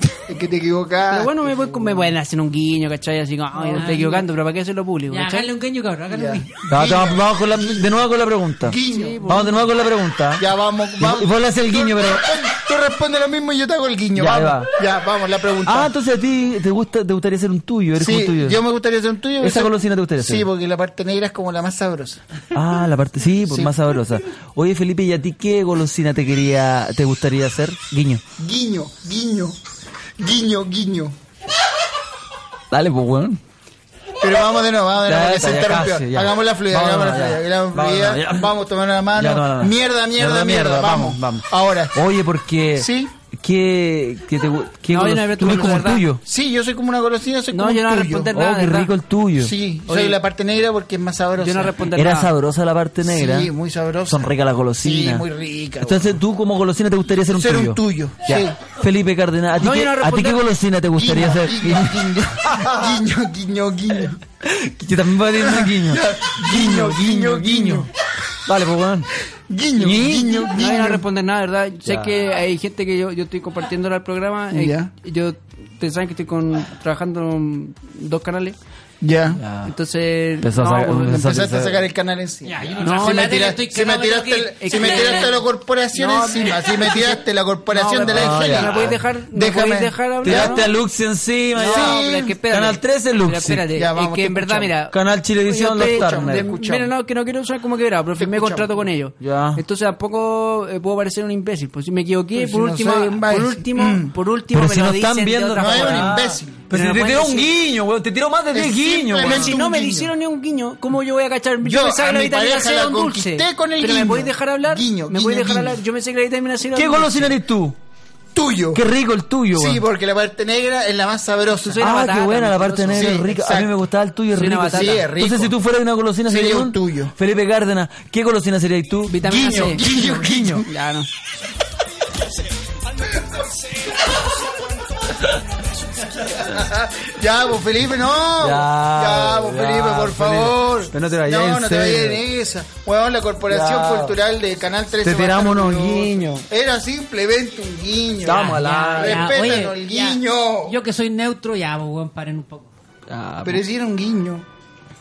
Es que te equivocas. Ah. Pero bueno, me, voy, con- me pueden hacer un guiño, ¿cachai? Así como, ay, me estoy equivocando, pero ¿para qué hacerlo público? Ya, ¿cachai? hágale un guiño, cabrón, hágale un guiño. No, te vamos, vamos con la- de nuevo con la pregunta. Guiño. Vamos de nuevo con la pregunta. Ya vamos, Y, vamos. y vos le haces el guiño, pero... Tú respondes lo mismo y yo te hago el guiño. Ya, vamos. ahí va. Ya, vamos, la pregunta. Ah, entonces a ti te, gusta, te gustaría ser un tuyo, eres como sí, un tuyo. yo me gustaría ser un tuyo. Esa pero- golosina te gustaría Sí, ser. porque la parte negra es como la más sabrosa. Ah, la parte... Sí, pues Sí. más sabrosa. Oye, Felipe, ¿y a ti qué golosina te quería, te gustaría hacer? Guiño. Guiño, guiño, guiño, guiño. Dale, pues, weón. Pero vamos de nuevo, vamos de Ya, nuevo, que ya, se ya, interrumpió. casi, ya. Hagamos la fluida, Vámonos, hagamos la ya. fluida, hagamos la Vámonos, fluida. ya. Vamos, tomando la mano. Ya, toma la mano. Mierda, mierda, mierda, Vamos, vamos. Ahora, Oye, porque. Sí. ¿Qué, qué te gu- qué No, yo no golos- me tú eres tomo, como la el verdad. tuyo? sí, yo soy como una golosina, soy No, como yo un no voy a tuyo. responder. Oh, Verdad, qué verdad. rico el tuyo. Sí, Oye. soy la parte negra porque es más sabrosa. Yo no respondo Era nada. sabrosa la parte negra. Sí, muy sabrosa. Son ricas las golosinas. Sí, muy rica, Entonces, tú como golosina te gustaría ser un Ser tuyo. un tuyo, Ya. sí. Felipe Cardenal, ¿a ti, No, qué, yo no voy a a ti qué responder. golosina te gustaría Guiño, ser? guiño, guiño, guiño, guiño, guiño. Yo también voy a decir un guiño. Guiño, guiño, guiño. Dale, pues, weón. Guiño, guiño, No, yo no guiño. responden nada, ¿verdad? Sé Ya. que hay gente que yo, yo estoy compartiendo ahora el programa. eh, Ya. Yo, ustedes saben que estoy con, trabajando en dos canales. Ya. Entonces, Ah. Empezó a sacar- pues, empezó Empezaste a sacar el canal encima. Ya, yo No, no, trabajo si en me la tele, Tira- estoy si me cagado, pero tiraste, que- si me que- tiraste la corporación No, encima, si me tiraste la corporación No, de la pero- Angélica. ¿Me podéis dejar- me podéis dejar hablar? Tiraste no. a Lux encima. No, ya. pero es que espérate. Canal 13 Pero Lux. espérate, Ya, vamos, es que te en verdad, escuchamos. mira. Canal Chilevisión yo Los te- Turner. escuchamos. Mira, no, que no quiero usar como quebrado, pero firmé escuchamos. contrato con ellos. Ya. Entonces tampoco eh, puedo parecer un imbécil. Pues si me equivoqué, Pero por, si no último, soy imbécil. por último, por último, Mm. Pero me si lo no están dicen de viendo otra No, es forma. un Ah, imbécil. Pero Pero si te no tiró pueden un guiño, weón. Te tiró más de Es 10 guiños, simplemente weón. Pero si un no me guiño. hicieron ni un guiño, ¿cómo yo voy a cachar? Yo me sé a que la mi vitamina pareja C la es un dulce. conquisté con el Pero me guiño. podéis dejar hablar. Guiño, me guiño, podéis dejar guiño. hablar. Yo me sé que la vitamina C era ¿Qué un dulce. golosina eres tú? Tuyo. Qué rico el tuyo, weón. Sí, porque la parte negra es la más sabrosa. soy una ah, batata, qué buena la mentiroso. parte negra, Sí, es rica. A mí exacto. me gustaba el tuyo, es Soy una rico. batata. Sí, es rico. Entonces, si tú fueras una golosina, Sería serías un tuyo. Felipe Cárdenas, ¿qué golosina serías tú? Vitamina Ah, Guiño, C. guiño, guiño. Ya no. Ya, vos Felipe, no. Ya, Ya, vos ya, Felipe, por Felipe. favor. Pero no te vayas No, en no te vayas serio. en esa. Weón, la Corporación Ya. Cultural de Canal 13. Te va a estar tiramos unos orgullosa. guiños. Era simplemente un guiño. Estamos al Ah, Ya, aire. ya, Respétanos, el ya. guiño. Yo que soy neutro, ya, pues, weón, paren un poco. Ah, Pero si era un guiño.